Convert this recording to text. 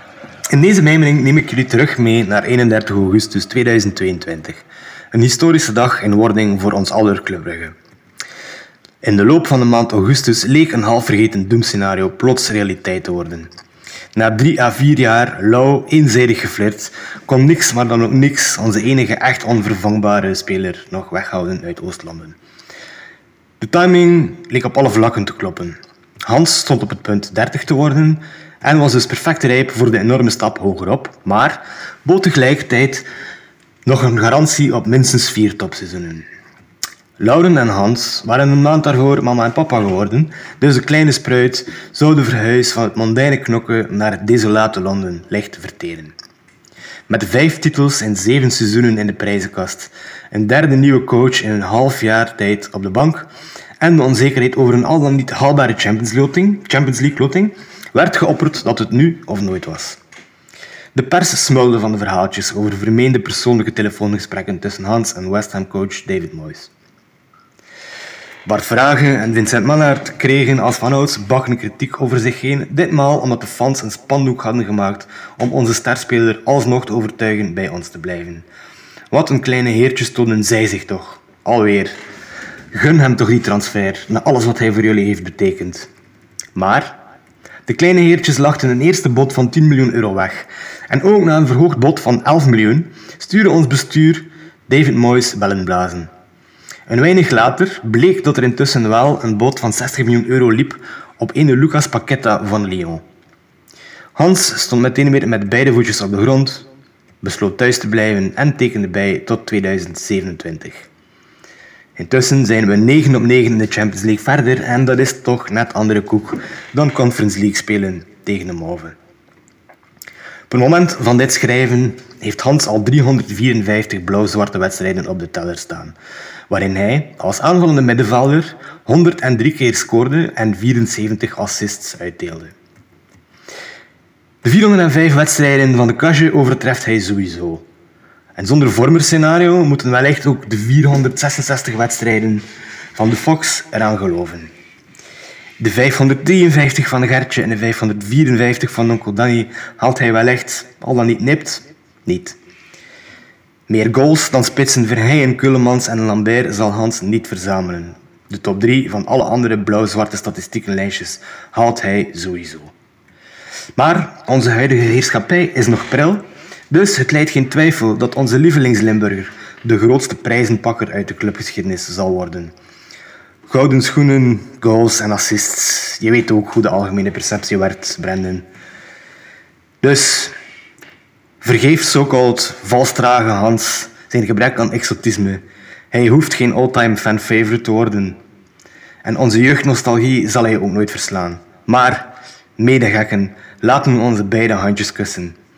In deze mijmering neem ik jullie terug mee naar 31 augustus 2022. Een historische dag in wording voor ons aller Club Brugge. In de loop van de maand augustus leek een half vergeten doemscenario plots realiteit te worden. Na drie à vier jaar lauw, eenzijdig geflirt, kon niks, maar dan ook niks, onze enige echt onvervangbare speler nog weghouden uit Oostlanden. De timing leek op alle vlakken te kloppen. Hans stond op het punt 30 te worden en was dus perfect rijp voor de enorme stap hogerop, maar bood tegelijkertijd nog een garantie op minstens vier topseizoenen. Lauren en Hans waren een maand daarvoor mama en papa geworden, dus de kleine spruit zouden verhuizen van het mondaine knokken naar het desolate Londen licht verteren. Met vijf titels en zeven seizoenen in de prijzenkast. Een derde nieuwe coach in een half jaar tijd op de bank. En de onzekerheid over een al dan niet haalbare Champions League-loting- Champions League-loting werd geopperd dat het nu of nooit was. De pers smulde van de verhaaltjes over vermeende persoonlijke telefoongesprekken tussen Hans en West Ham coach David Moyes. Bart Vragen en Vincent Mannaert kregen als vanouds bakken kritiek over zich heen, ditmaal omdat de fans een spandoek hadden gemaakt om onze starspeler alsnog te overtuigen bij ons te blijven. Wat een kleine heertjes tonen zij zich toch. Alweer. Gun hem toch die transfer, na alles wat hij voor jullie heeft betekend. Maar de kleine heertjes lachten een eerste bod van 10 miljoen euro weg. En ook na een verhoogd bod van 11 miljoen stuurde ons bestuur David Moyes bellen blazen. Een weinig later bleek dat er intussen wel een bod van 60 miljoen euro liep op ene Lucas Paqueta van Lyon. Hans stond meteen weer met beide voetjes op de grond, besloot thuis te blijven en tekende bij tot 2027. Intussen zijn we 9 op 9 in de Champions League verder en dat is toch net andere koek dan Conference League spelen tegen de Mauve. Op het moment van dit schrijven heeft Hans al 354 blauw-zwarte wedstrijden op de teller staan, waarin hij als aanvallende middenvelder 103 keer scoorde en 74 assists uitdeelde. De 405 wedstrijden van de Kasje overtreft hij sowieso. En zonder vormerscenario moeten wellicht ook de 466 wedstrijden van de Fox eraan geloven. De 553 van Gertje en de 554 van Onkel Danny haalt hij wellicht, al dan niet nipt, niet. Meer goals dan spitsen Verheyen, Kullemans en Lambert zal Hans niet verzamelen. De top 3 van alle andere blauw-zwarte statistiekenlijstjes haalt hij sowieso. Maar onze huidige heerschappij is nog pril, dus het leidt geen twijfel dat onze lievelings-Limburger de grootste prijzenpakker uit de clubgeschiedenis zal worden. Gouden schoenen, goals en assists. Je weet ook hoe de algemene perceptie werd, Brendan. Dus, vergeef Sokold, valstrage Hans, zijn gebrek aan exotisme. Hij hoeft geen all-time fan-favorite te worden. En onze jeugdnostalgie zal hij ook nooit verslaan. Maar, medegekken, laten we onze beide handjes kussen.